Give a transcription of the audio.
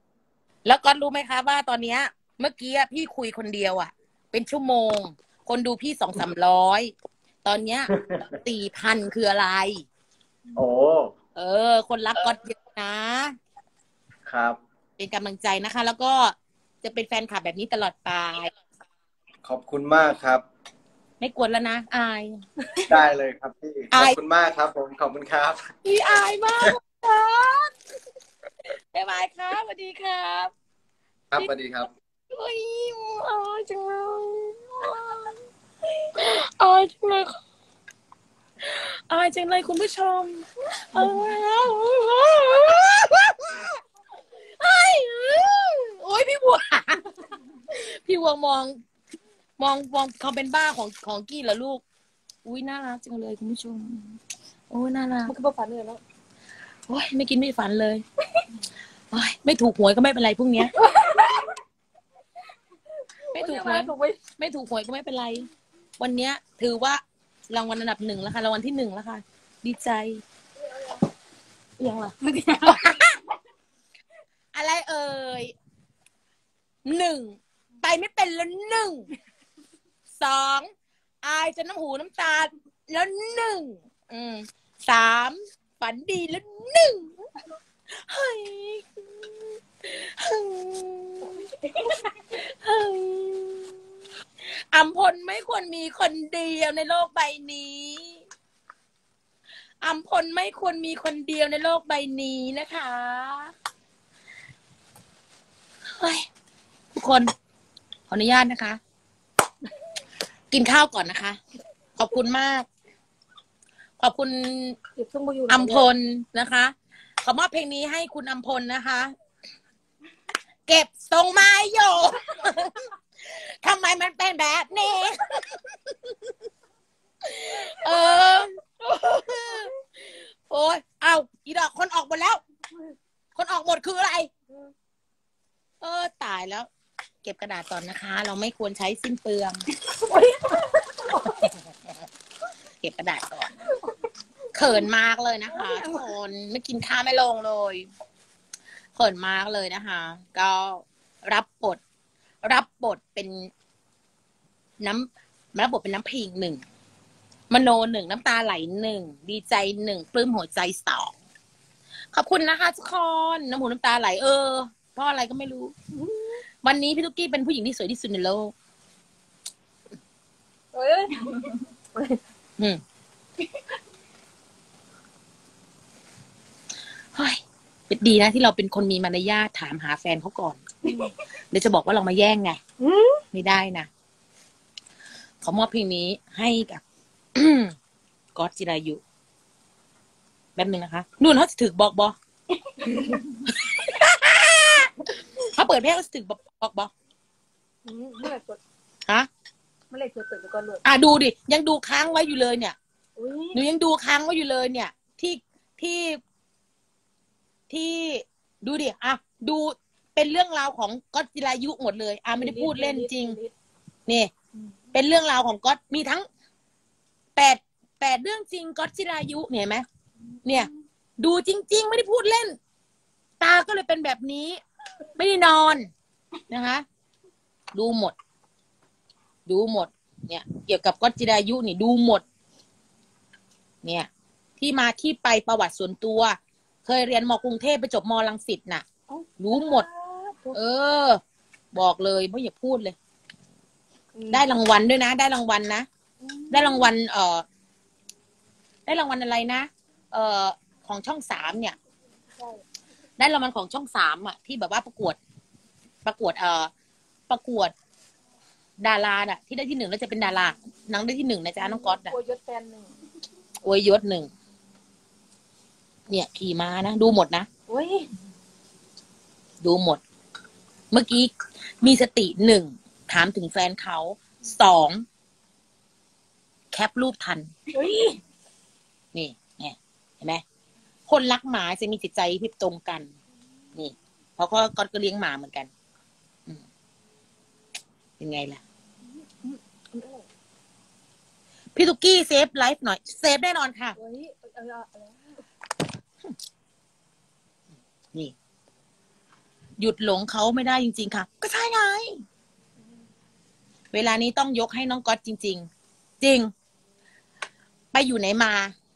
แล้วก็รู้ไหมคะว่าตอนเนี้ย เมื่อกี้พี่คุยคนเดียวอะ่ะ เป็นชั่วโมง คนดูพี่สองสามร้อยตอนเนี้ยสี่พันคืออะไร โอ้เออ คนรักก็เยอะนะ ครับ เป็นกำลังใจนะคะ แล้วก็ จะเป็นแฟนคลับแบบนี้ตลอดไป ขอบคุณมากครับ ไม่กวนแล้วนะ อาย ได้เลยครับพี่ ขอาอยบคุณมากครับ ผม ขอบคุณครับ พี่อายมากครับบ๊ายบายครับสวัสดีครับ ครับสวัสดีครับโอ้ยอายจังเลยอายจังเลยค่ะอายจังเลยคุณผู้ชมอายโอ้ยพี่บัว พี่บัวมอง มองมองเขาเป็นบ้าของของกี้เหรอลูก อุ้ยน่ารักจังเลยคุณผู้ชม โอ้ยน่ารักมันก็บ่ฝันเลยเนาะโอ้ยไม่กินไม่ฝันเลยโอ้ยไม่ถูกหวยก็ไม่เป็นไรพรุ่งเนี้ย ไม่ถูกหวยถูกไว้ไม่ถูกหวยก็ไม่เป็นไร วันเนี้ย ถือว่ารางวัลอันดับหนึ่งแล้วค่ะรางวัลที่หนึ่งแล้วค่ะ ดีใจเอียังล่ะอะไรเอ่ย หนึ่งไปไม่เป็นแล้วหนึ่งสองอายจนน้ำหูน้ำตา แล้วหนึ่งอืมสามฝันดีแล้วหนึ่งเฮ้ยเฮ้ยเฮ้ยอัมพลไม่ควรมีคนเดียวในโลกใบนี้อัมพลไม่ควรมีคนเดียวในโลกใบนี้นะคะเฮ้ย คนขออนุญาตนะคะ กินข้าวก่อนนะคะ ขอบคุณมาก ขอบคุณเก็บต้องมาอยู่อัมพลนะคะ ขอมอบเพลงนี้ให้คุณอัมพลนะคะ เก็บทรงไม้อยู่ทำไมมันเป็นแบบนี้ เออ โอ้ยเอาอีดอกคนออกหมดแล้ว คนออกหมดคืออะไร เออ ตายแล้วเก็บกระดาษก่อนนะคะ เราไม่ควรใช้สิ้นเปลือง เก็บกระดาษก่อน เขินมากเลยนะคะทุกคนไม่กินข้าวไม่ลงเลยเขินมากเลยนะคะ ก็รับบท รับบทเป็นน้ำรับบทเป็นน้ำพิงหนึ่งมโนหนึ่งน้ำตาไหลหนึ่งดีใจหนึ่งปลื้มหัวใจสองขอบคุณนะคะทุกคนน้ำหูน้ำตาไหลเออเพราะอะไรก็ไม่รู้ วันนี้พี่ตุ๊กกี้เป็นผู้หญิงที่สวยที่สุดในโลกเอ้ยอืมเฮ้ยเป็นดีนะที่เราเป็นคนมีมารยาทถามหาแฟนเขาก่อน เดี๋ยวจะบอกว่าเรามาแย่งไงอืมไม่ได้นะเขามอบเพลงนี้ให้กับก๊อตจิรายุแป๊บนึงนะคะ นู่นเขาจะถึกบอกบอ เขาเปิดเพลงเขาจะถึกบอกบอกบออืมเมื่อไหร่กดฮะเมื่อไหร่เปิดเปิดไปก่อนเลยอะดูดิยังดูค้างไว้อยู่เลยเนี่ยอุ้ยหนูยังดูค้างไว้อยู่เลยเนี่ย ที่ที่ที่ดูดิอะดูเป็นเรื่องราวของก๊อตจิรายุหมดเลยอะไม่ได้พูดเล่นจริงนี่เป็นเรื่องราวของก๊อตมีทั้งแปดแปดเรื่องจริงก๊อตจิรายุเนี่ยเห็นไหมเนี่ย ดูจริง ๆ ไม่ได้พูดเล่น ตาก็เลยเป็นแบบนี้ ไม่ได้นอนนะคะ ดูหมด ดูหมด เนี่ย เกี่ยวกับก๊อตจิรายุนี่ดูหมด เนี่ย ที่มาที่ไปประวัติส่วนตัว เคยเรียนมกรุงเทพไปจบมรังสิตน่ะ รู้หมด เออ บอกเลยไม่อยากพูดเลย ได้รางวัลด้วยนะ ได้รางวัลนะ ได้รางวัล เอ่อได้รางวัลอะไรนะ เอ่อของช่องสามเนี่ยใช่ ได้รางวัลของช่องสามอะที่แบบว่าประกวด ประกวดเอ่อประกวด ดาราน่ะ ที่ได้ที่หนึ่งแล้วจะเป็นดาราหนังได้ที่หนึ่งนะจ๊ะน้องก๊อตอะโอ้ยยศแฟนหนึ่งอวยยศหนึ่งเนี่ยขี่ม้านะดูหมดนะโอ้ยดูหมด เมื่อกี้มีสติหนึ่งถามถึงแฟนเขาสองแคปรูปทันอุ้ยนี่ไงเห็นไหม คนรักหมาจะมีจิตใจที่ตรงกัน นี่เพราะก็ก็ก็เลี้ยงหมาเหมือนกันเป็นไงล่ะ พี่ตุกกี้เซฟไลฟ์หน่อย เซฟแน่นอนค่ะ นี่ หยุดหลงเขาไม่ได้จริง ๆ ค่ะ ก็ใช่ไง เวลานี้ต้องยกให้น้องก๊อตจริง ๆ จริง ไปอยู่ไหนมา